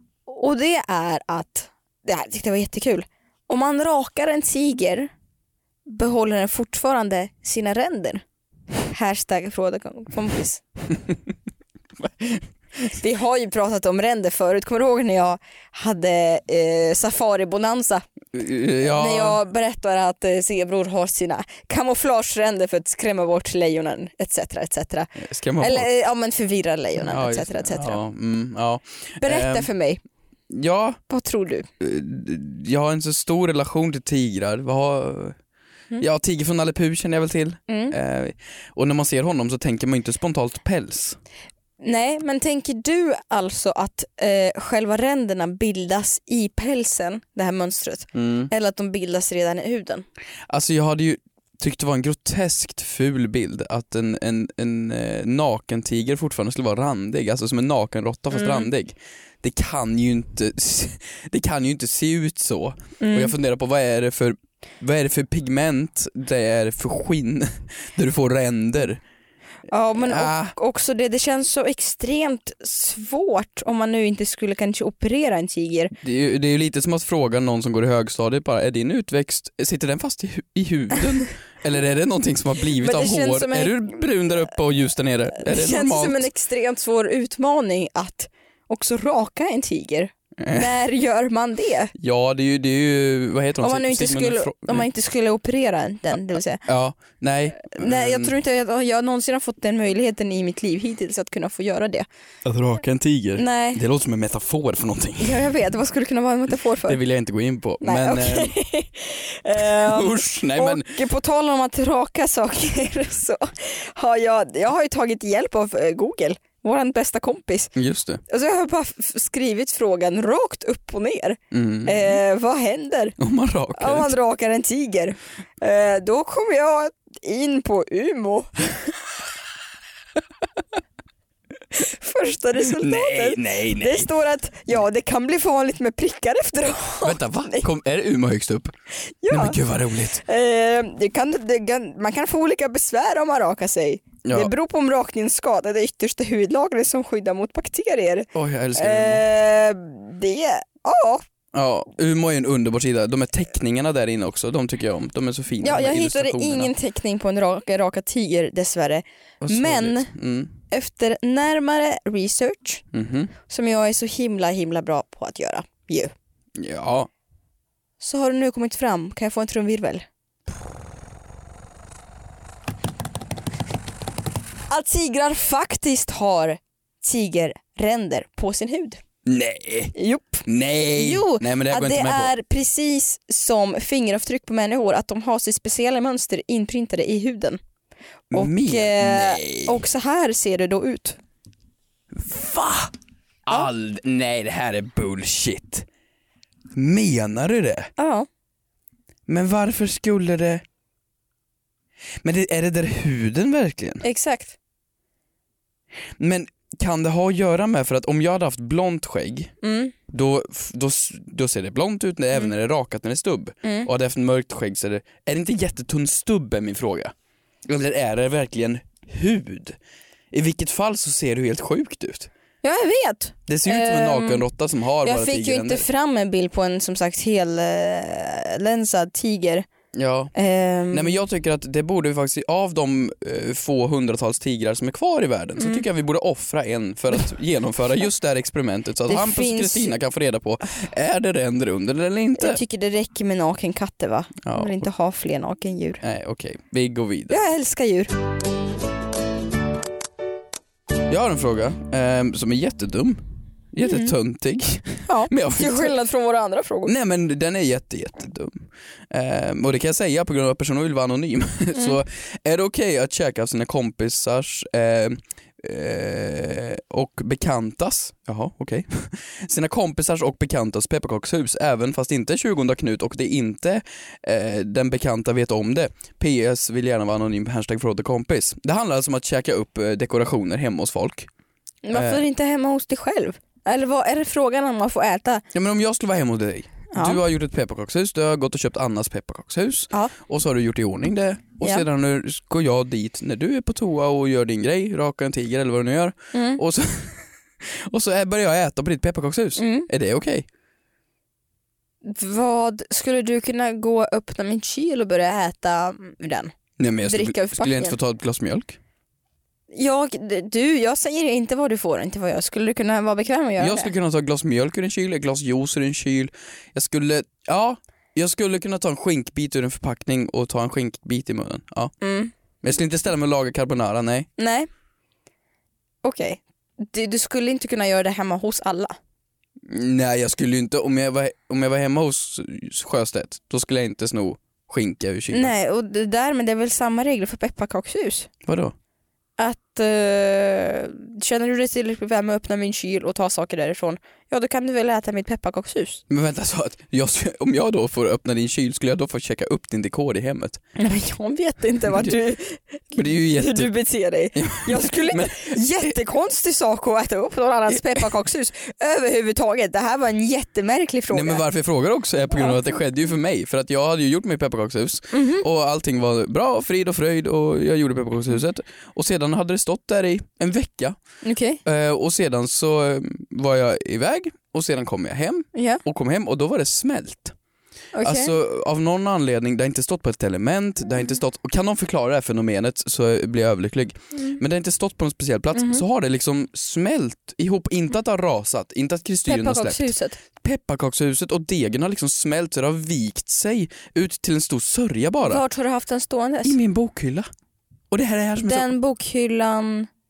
Och det är att, det här tyckte jag var jättekul. Om man rakar en tiger behåller den fortfarande sina ränder. Hashtag fråga kompis. Vi har ju pratat om ränder förut. Kommer du ihåg när jag hade eh, safari-bonanza? Ja, När jag berättar att eh, zebror har sina kamouflageränder för att skrämma bort lejonen etc. etc. skrämma bort. Eller eh, ja, men förvirra lejonen Ja, etc. just det. etc. Ja, mm, ja. Berätta Ehm. för mig, ja, vad tror du? jag har en så stor relation till tigrar. Vad har... Ja, tiger från Nalle Puh känner jag väl till. Mm. Eh, och när man ser honom så tänker man ju inte spontant päls. Nej, men tänker du alltså att eh, själva ränderna bildas i pälsen, det här mönstret, eller att de bildas redan i huden? Alltså jag hade ju tyckt det var en groteskt ful bild att en, en, en eh, naken tiger fortfarande skulle vara randig, alltså som en nakenråtta fast randig. Det kan, ju inte, det kan ju inte se ut så. Mm. Och jag funderar på vad är det för vad är det för pigment, det är för skinn, där du får ränder? Ja, men Ah. och, också det, det känns så extremt svårt om man nu inte skulle kanske operera en tiger. Det är, ju, det är ju lite som att fråga någon som går i högstadiet bara, är din utväxt, sitter den fast i, hu- i huden? Eller är det någonting som har blivit Men av det känns hår? som en- Är du brun där uppe och ljus där nere? Är det, Det, känns normalt? som en extremt svår utmaning att också raka en tiger. Eh. När gör man det? Ja, det är ju, det är ju vad heter de? Om man, nu inte Sigmund skulle, Fro- om man inte skulle operera den, det vill säga. Ja, nej. Nej, mm. jag tror inte jag, jag någonsin har fått den möjligheten i mitt liv hittills att kunna få göra det. Att raka en tiger? Nej. Det låter som en metafor för någonting. Ja, jag vet, vad skulle det kunna vara en metafor Det för? vill jag inte gå in på. Nej, men okej. eh, Ehm, usch, nej men Och på tal om att raka saker så har jag, jag har ju tagit hjälp av eh, Google, vår bästa kompis. eh, just det. Alltså jag har bara f- skrivit frågan rakt upp och ner. Mm. Eh, vad händer Om man rakar om en man tiger. rakar en tiger? Eh, då kommer jag in på Umo. Första Nej, resultatet. nej, nej. Det står att ja, det kan bli farligt med prickar efteråt. Vänta, va? Kom, är det Umeå högst upp? Nej men gud vad roligt. Eh, det kan, det kan, man kan få olika besvär om man rakar sig. Ja. Det beror på om rakningen skadar det yttersta hudlagret som skyddar mot bakterier. Oj, jag älskar Umeå. Eh, det, ja, Ja, Umeå är en underbar sida. De här teckningarna där inne också, de tycker jag om. De är så fina. ja, de här jag hittade illustrationerna. ingen teckning på en rak, raka tiger dessvärre. Vad sorgligt. men- Mm. Efter närmare research, Mhm. som jag är så himla himla bra på att göra, ju, Ja, så har du nu kommit fram, kan jag få en trumvirvel? Att tigrar faktiskt har tigerränder på sin hud. nej, Jopp. nej. Jo, nej, men det här att går jag det inte med på. är precis som fingeravtryck på människor, att de har sitt speciella mönster inprintade i huden. Och, Mer? eh, Nej. och så här ser det då ut. Va? All... Nej, det här är bullshit. Menar du det? Ja. Men varför skulle det... Men det, är det där huden verkligen? Exakt. Men kan det ha att göra med, för att om jag hade haft blont skägg, Mm. då, f- då, s- då ser det blont ut när, även när det är rakat när det är stubb. mm. Och hade jag haft mörkt skägg så är det... Är det inte jättetunn stubb är min fråga? Eller är det verkligen hud? I vilket fall så ser du helt sjukt ut. Ja, jag vet. Det ser ju ut som en Ehm, nakenråtta som har bara Jag fick ju tigerränder. inte fram en bild på en som sagt hellänsad eh, tiger. Ja. Ehm, Nej men jag tycker att det borde vi faktiskt, av de eh, få hundratals tigrar som är kvar i världen Mm. så tycker jag vi borde offra en för att genomföra just det här experimentet så att Det Hampus och finns- Kristina kan få reda på, är det ren rundel eller inte? jag tycker det räcker med nakenkatter va? Ja. Jag vill inte ha fler nakendjur. Nej okej, vi går vidare. Jag älskar djur. Jag har en fråga ehm, som är jättedum, jättetöntig. Mm. Ja, Men jag får inte- från våra andra frågor. Nej men den är jätte, jättedum. Ehm, och det kan jag säga på grund av att personen vill vara anonym. så Mm. är det okej att käka av sina kompisars ehm, eh, och bekantas, jaha okej, sina kompisars och bekantas pepparkakshus även fast det inte är 20 Knut och det är inte eh, den bekanta vet om det. PS vill gärna vara anonym, hashtag förlåt och kompis. Det handlar alltså om att käka upp eh, dekorationer hemma hos folk. Varför Eh. inte hemma hos dig själv? Eller vad är det frågan om man får äta? Ja men om jag skulle vara hemma hos dig, Ja. du har gjort ett pepparkakshus, du har gått och köpt Annas pepparkakshus Ja. och så har du gjort i ordning det och Ja. sedan nu går jag dit när du är på toa och gör din grej, rakar en tiger eller vad du nu gör Mm. och så, och så är- börjar jag äta på ditt pepparkakshus. Mm. Är det okej? Vad skulle du kunna gå och öppna min kyl och börja äta ur den? Nej men jag Dricka ur skulle, skulle jag inte få förpackningen. ta ett glas mjölk? Jag, d- du, jag säger inte vad du får och inte vad jag skulle du kunna vara bekväm med att göra Jag skulle kunna ta ett glas mjölk ur en kyl, ett glas juice ur en kyl. Jag skulle, ja, jag skulle kunna ta en skinkbit ur en förpackning och ta en skinkbit i munnen. Ja. det. Mm. Men jag skulle inte ställa mig och laga carbonara, nej. Nej. Okej. Du, du skulle inte kunna göra det hemma hos alla. Nej jag skulle ju inte, om jag var, om jag var hemma hos Sjöstedt då skulle jag inte sno skinka ur kylen. Nej, och det där men det är väl samma regler för pepparkakshus. Vadå? Att eh, känner du dig tillräckligt bekväm med att öppna min kyl och ta saker därifrån, ja då kan du väl äta mitt pepparkakshus. Men vänta, så att jag, om jag då får öppna din kyl, skulle jag då få checka upp din dekor i hemmet? Nej, men jag vet inte vart du, Men det är ju hur jätte... du beter dig. Jag skulle inte, jättekonstig sak att äta upp någon annans pepparkakshus överhuvudtaget. Det här var en jättemärklig fråga. Nej men varför jag frågar också är på grund av att det skedde ju för mig, för att jag hade ju gjort mitt pepparkakshus Mhm. och allting var bra, frid och fröjd och jag gjorde pepparkakshuset och sedan hade det stått där i en vecka Okej, Eh, och sedan så eh, var jag iväg och sedan kom jag hem ja, och kom hem och då var det smält. okej. Alltså av någon anledning, det har inte stått på ett element, det har Mm. inte stått, och kan någon förklara det här fenomenet så blir jag överlycklig. Mm. Men det har inte stått på en speciell plats, Mm-hmm. så har det liksom smält ihop, inte att det har rasat, inte att kristyren har släppt. Pepparkakshuset. Pepparkakshuset och degen har liksom smält så det har vikt sig ut till en stor sörja bara. Vart har du haft den ståendes? I min bokhylla. Och det här är det här som är så, Den bokhyllan